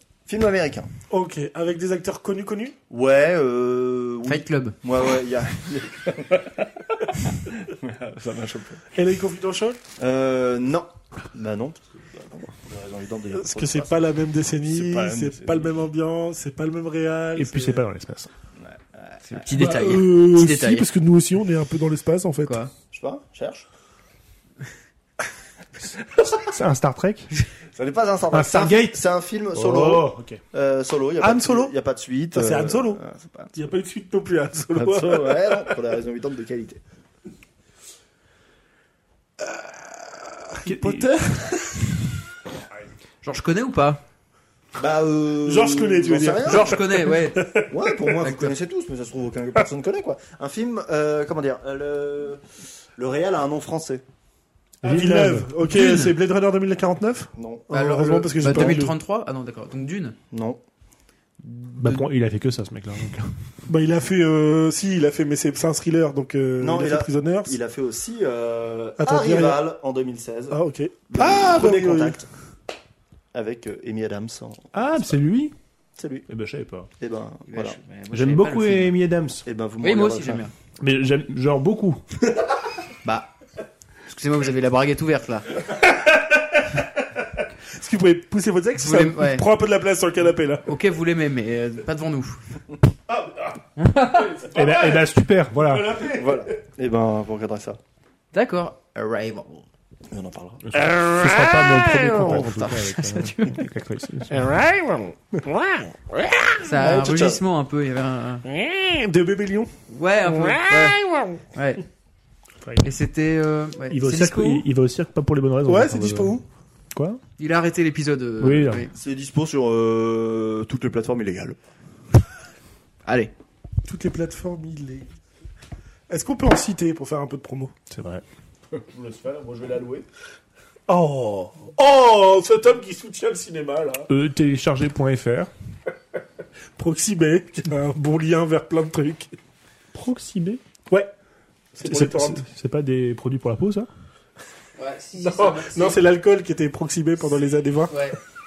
Film américain. Ok, avec des acteurs connus, connus Ouais, euh, oui. Fight Club. Ouais, ouais, il y a. Ça m'a chopé. LA Confidential Euh, non. Bah non. parce que, bah, bon, pour des raisons évidentes, déjà, Parce faut que c'est fasse. pas la même décennie, C'est pas la même c'est décennie. pas le même ambiance, c'est pas le même réal. Et puis c'est pas dans l'espace. C'est le petit Bah, détail. euh, Petit si, détail. parce que nous aussi, on est un peu dans l'espace en fait. Quoi Je sais pas, cherche. C'est un Star Trek Ça n'est pas un Star Un Stargate C'est un film solo. Oh, ok. Euh, solo, il y a Han pas de- Solo Il y a pas de suite. Ah, c'est euh, Han Solo. euh, c'est pas- Il n'y a pas eu de suite non plus hein, à Han Solo. Han Solo, ouais, non, pour des raisons évidentes de qualité. Harry Potter Genre, je connais ou pas Bah, euh. Georges connaît, tu j'en veux sais dire. rien. Genre, je connais, ouais. Ouais, pour moi, vous D'accord. connaissez tous, mais ça se trouve, aucun personne connaît, quoi. Un film, euh, comment dire, euh, le. Le réel a un nom français. Ah, Villeneuve. Ok, Dune. c'est Blade Runner 2049 Non. heureusement, le- parce que j'ai bah, pas envie de- 2033 Ah non, d'accord. Donc, Dune. Non. Bah, pour- il a fait que ça, ce mec-là. donc. Bah, il a fait. euh, si, il a fait, mais c'est c'est un thriller, donc. euh, Non, il a il fait a- Prisoners. Il a fait aussi euh, Attends, Un dis rien. rival en 2016. Ah, ok. Le Ah, bah premier oui, oui. contact avec euh, Amy Adams. en- Ah, c'est lui C'est lui. Eh ben, je savais pas. Et ben voilà. J'aime beaucoup Amy Adams. Et ben vous me Oui, moi regarderez aussi, ça. j'aime bien. Mais j'aime, genre, beaucoup. Bah. Excusez-moi, vous avez la braguette ouverte là. Est-ce que vous pouvez pousser votre sexe Vous Ça voulez- ouais. prend un peu de la place sur le canapé, là. Ok, vous l'aimez, mais euh, pas devant nous. Eh ben, eh ben, super, voilà. Voilà. Et ben vous regarderez ça. D'accord. Arrival. Et on en parlera. Ce sera pas mon premier contact, en tout cas, avec, euh, avec l'actrice. Ça a Ouais, un ciao, ciao. rugissement un peu. Il y avait un. un- De bébé lion. Ouais, un peu. Ah, Ouais. Ouais. Enfin, Et c'était. euh, ouais. Il va, au C'est cirque, dispo il, il va au cirque pas pour les bonnes raisons. Ouais, Enfin, c'est euh, dispo où Quoi Il a arrêté l'épisode. euh, Oui, là. C'est dispo sur euh, toutes les plateformes illégales. Allez. Toutes les plateformes, il est. Est-ce qu'on peut en citer pour faire un peu de promo C'est vrai. Je vous laisse faire. Moi je vais la louer. Oh Oh Cet homme qui soutient le cinéma, là. Euh, télécharger.fr. Proxibé, qui a un bon lien vers plein de trucs. Proxibé Ouais. C'est, pour les c'est, torrents. c'est pas des produits pour la peau, ça Ouais, si, Non, non, c'est l'alcool qui était Proxibé pendant les années 20. Ouais.